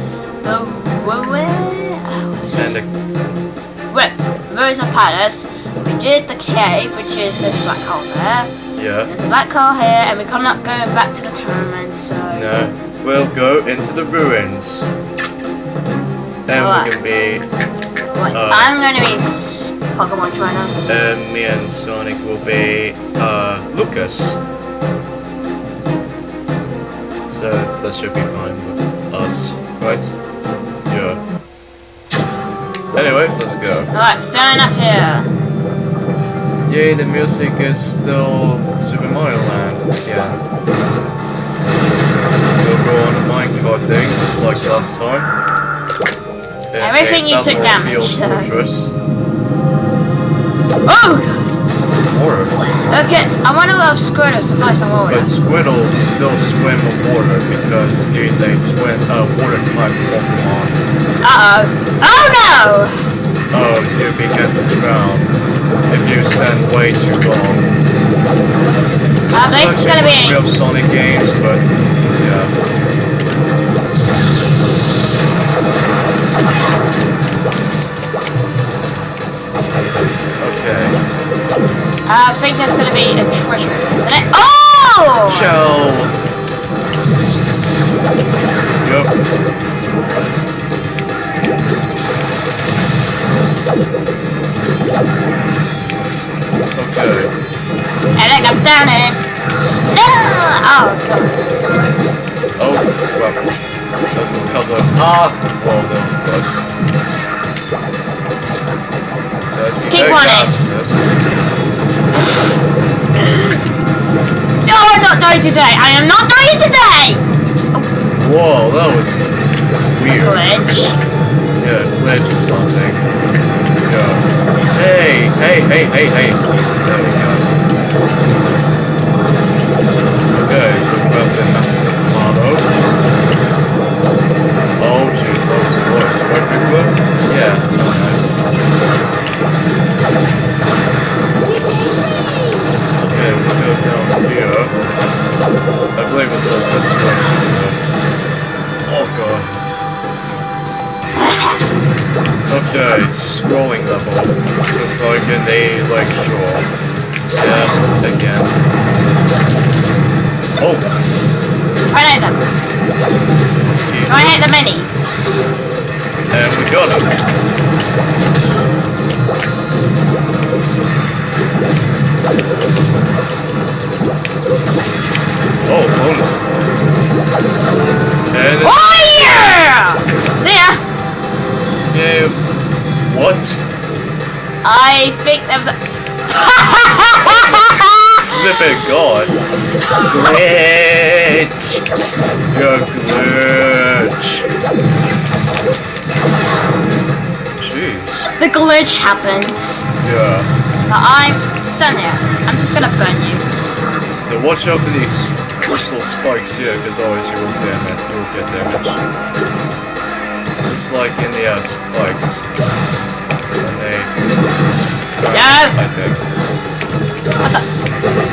the what was And it? the, Rosa Palace. We did the cave, which is this black hole there. Yeah. There's a black hole here, and we're not going back to the tournament, so. No. We'll go into the ruins. And Alright. we're gonna be, Wait, Uh, I'm gonna be Pokemon trainer. me and Sonic will be, uh, Lucas. So that should be fine with us, right? Yeah. Anyways, let's go. Alright, starting up here. Yay, the music is still Super Mario Land again. We'll go on a minecart thing, just like last time. And Everything you took damage, field so- fortress. Oh! Water. Okay, I wonder if Squirtle survives on water. But Squirtle still swim in water because he's a swim, uh, water type Pokemon. Uh oh. Oh no! You stand way too long. So Uh, this is gonna be- have Sonic games, but yeah. Okay. Uh, I think there's gonna be a treasure, isn't it? Oh! Shell. Yep. Hey, look, I'm standing. No! Oh, God. Oh, well. There's a couple of. Ah! Well, that was close. Let's Just keep very running. fast with this. No, I'm not dying today. I am not dying today! Whoa, that was weird. Glitch. Yeah, glitch or something. Yeah. Hey, hey, hey, hey, hey. There we go. Okay, well then that's the tomato. Oh jeez, that was close. Right, one? Yeah. Okay, we go down here. I believe it's like this one, isn't it? Okay, scrolling level. Just like in a like shore. Yeah, again. Oh, Try and hit them. he Try and hit the minis. And we got him. Oh, bonus. And Oh, yeah! See ya! yeah, what? I think that was a... Flippin' god. Glitch! You're glitch. Jeez. the glitch happens. Yeah. But I'm just stand there. I'm just gonna burn you. Yeah, watch out for these crystal spikes here, because always oh, you will damage. You will get damage. Just like in the uh, spikes. When they. No. I think. What the?